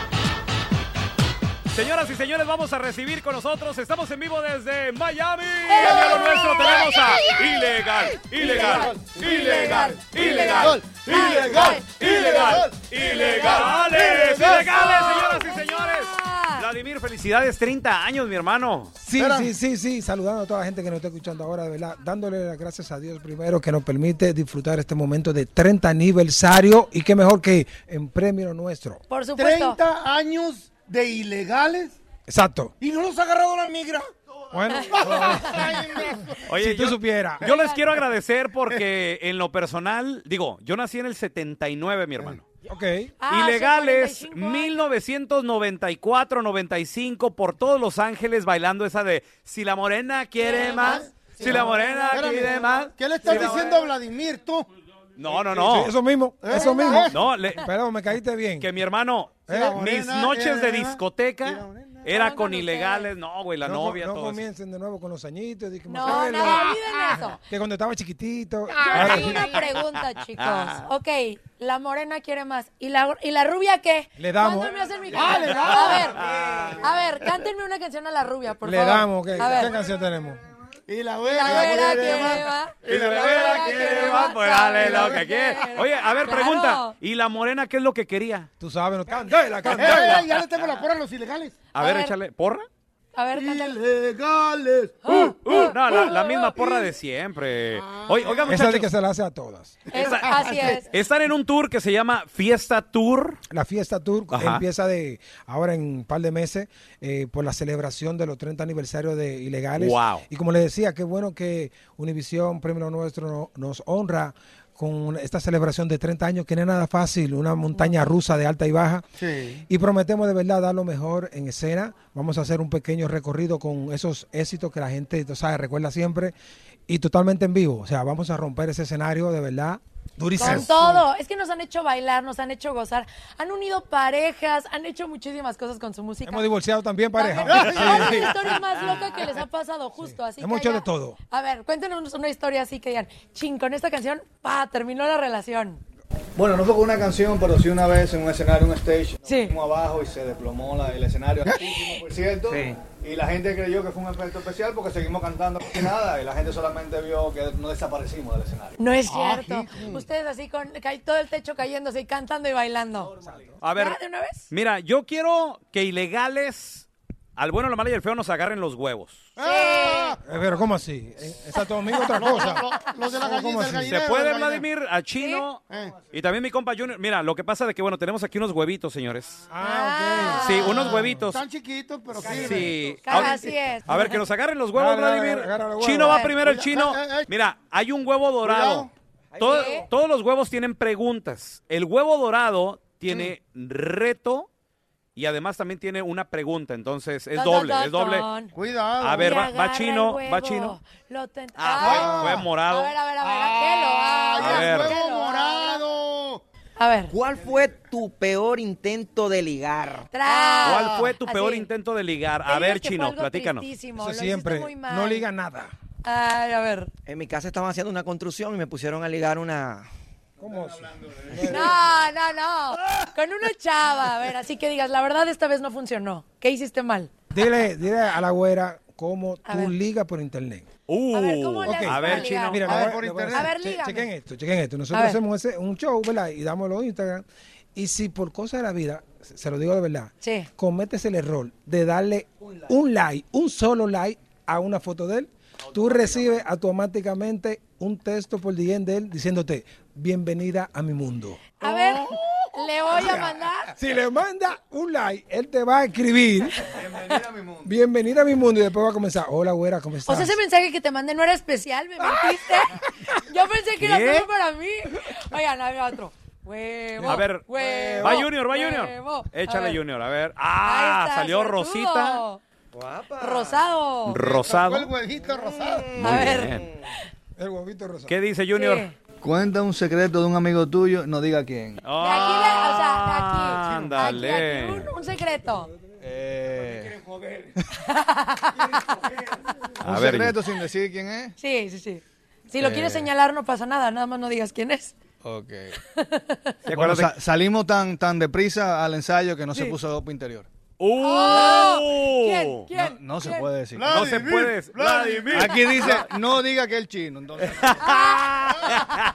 Señoras y señores, vamos a recibir con nosotros. Estamos en vivo desde Miami. En lo nuestro tenemos a Ilegal, Ilegal, Ilegal, Ilegal, Ilegal, Ilegal, Ilegales, Ilegales, Ah. señoras y señores. Vladimir, felicidades, 30 años, mi hermano. Sí, Espera. sí, sí, sí, saludando a toda la gente que nos está escuchando ahora, de verdad, dándole las gracias a Dios primero que nos permite disfrutar este momento de 30 aniversario y qué mejor que en premio nuestro. Por supuesto. 30 años de ilegales Exacto. y no los ha agarrado la migra. Bueno, Oye, si tú yo- supieras. Yo les quiero agradecer porque en lo personal, digo, yo nací en el 79, mi hermano. ok. Ah, son Ilegales, ¿eh? 45 años. 1994-95, por todos Los Ángeles bailando esa de Si la morena quiere más, si la morena quiere más. ¿Qué le si estás la diciendo a Vladimir tú? morena- No, no, no. Sí, eso mismo, eso mismo. No, le- Perdón, me caíste bien. que mi hermano, Eh, la mis morena noches de era- discoteca era con ilegales. No, güey, la no, co- novia, no todo eso. comiencen de nuevo con los añitos. de que No, Marcelo, no, olviden eso. Que cuando estaba chiquitito. Yo ahora tengo una pregunta, chicos. Ok, la morena quiere más. ¿Y la, y la rubia qué? Le damos. Ah, ¿Cuándo me hacen mi canción? le damos. A ver, a ver, cántenme una canción a la rubia, por Le favor. damos, ok. ¿qué, A ver. canción tenemos? Y la La güera quiere güera más. Y la morena quiere más, pues dale lo que quiera. Oye, a ver, Claro. pregunta. ¿Y la morena qué es lo que quería? Tú sabes, no. Candela, Eh, candela. eh, ya le tengo la porra a los ilegales. A, A ver, ver. échale. ¿Porra? A ver, cántale. Ilegales. Uh, no, la, la misma porra de siempre. Oye, oiga, Esa es de que muchachos. se la hace a todas. Es- así es. Están en un tour que se llama Fiesta Tour. La fiesta tour Ajá. empieza de ahora en un par de meses eh, por la celebración de los 30 aniversarios de Ilegales. Wow. Y como les decía, qué bueno que Univisión Premio Nuestro no- nos honra con esta celebración de 30 años, que no es nada fácil, una montaña rusa de alta y baja. Sí. Y prometemos de verdad dar lo mejor en escena. Vamos a hacer un pequeño recorrido con esos éxitos que la gente, tú sabes, recuerda siempre. Y totalmente en vivo. O sea, vamos a romper ese escenario de verdad durísimo. Con todo. Es que nos han hecho bailar, nos han hecho gozar, han unido parejas, han hecho muchísimas cosas con su música. Hemos divorciado también pareja. También- Vamos a la historia más loca que les ha pasado justo. Así Ah, Hemos que hecho haya- de todo. A ver, cuéntenos una historia así que digan, ching, con esta canción, pa, terminó la relación. Bueno, no fue con una canción, pero sí una vez en un escenario, un stage. Sí. Nos fuimos abajo y se desplomó la- el escenario. Altísimo, por cierto. Sí. Y la gente creyó que fue un efecto especial porque seguimos cantando y nada. Y la gente solamente vio que no desaparecimos del escenario. No es Ah, cierto. Ustedes así con ca- todo el techo cayéndose y cantando y bailando. A ver, ¿Ya, de una vez? mira, yo quiero que ilegales al bueno, la mala y el feo nos agarren los huevos. Eh, Pero ¿cómo así? Eh, Está tu amigo otra cosa. Los de la ¿Cómo- gallina, el cómo así? Se gallinero, puede, el gallinero. Vladimir, a Chino Eh. y también mi compa Junior. Mira, lo que pasa de que, bueno, tenemos aquí unos huevitos, señores. Ah, ok. Sí, unos huevitos. Están chiquitos, pero sí. Sí. Cara, A- así es. A ver, que nos agarren los huevos, Agarra, Vladimir. agarra, agarra los Chino huevos. va primero, Eh, el chino. Ay, ay, ay. Mira, hay un huevo dorado. Todo- todos los huevos tienen preguntas. El huevo dorado tiene reto y además también tiene una pregunta. Entonces, es Don, doble, don, es doble. don. Cuidado. A ver, Y va- va agarra el chino, va huevo, chino. lo ten- Ah, fue- Ay. fue morado. A ver, a ver, a ver, Ah, aquelo, ah, A ya ver. es aquelo, huevo ah. morado. A ver. ¿Cuál fue tu peor intento de ligar? Tra- ¿Cuál fue tu peor Ah. así. intento de ligar? Que A ver, digas que fue chino, algo platícanos. tristísimo, Eso lo siempre. hiciste muy mal. No liga nada. Ay, a ver. En mi casa estaban haciendo una construcción y me pusieron a ligar una... ¿Cómo así? No, no, no. Con una chava, a ver, así que digas, la verdad esta vez no funcionó. ¿Qué hiciste mal? Dile, dile a la güera cómo A tú ver. ligas por internet. Uh, A ver, ¿cómo le Ok. haces a para ver, ligar? chino. Mira, A ver, le voy por le voy a internet. hacer- A ver, che- dígame. Chequen esto, chequen esto. Nosotros ver. hacemos ese- un show, ¿verdad? Y dámoslo en Instagram. Y si por cosa de la vida, se se lo digo de verdad, Sí. cometes el error de darle un like, un solo like a una foto de él, tú recibes automáticamente un texto por DM de él diciéndote, bienvenida a mi mundo. A ver, le voy a mandar. Si le manda un like, él te va a escribir, Bienvenida a mi mundo. bienvenida a mi mundo, y después va a comenzar, hola güera, ¿cómo O estás? sea, ese mensaje que te mandé no era especial, me mentiste. Yo pensé que ¿Qué? era solo para mí. Oigan, había otro. Huevo. A ver, huevo, va Junior, va huevo. Junior. A Échale ver. Junior, a ver. Ahí Ah, está, salió suertudo. Rosita, Rosado. Fue el Rosado. huevito rosado. A ver. Bien. El huevito rosado. ¿Qué dice Junior? Sí. Cuenta un secreto de un amigo tuyo, no diga quién. Ah. De aquí, de, o sea, de aquí. Ándale. Aquí, aquí. Un, un secreto. A un ver, secreto sin decir quién es. Sí, sí, sí. Si lo quieres señalar, no pasa nada. Nada más no digas quién es. Ok. ¿te Bueno, acuerdas? sa- salimos tan, tan deprisa al ensayo que no se puso dopo interior. ¡Uh! Oh, Oh. ¿Quién? No, ¿Quién? no se ¿Quién? puede decir. No se puede. Vladimir. Aquí dice, no diga que el chino. Entonces,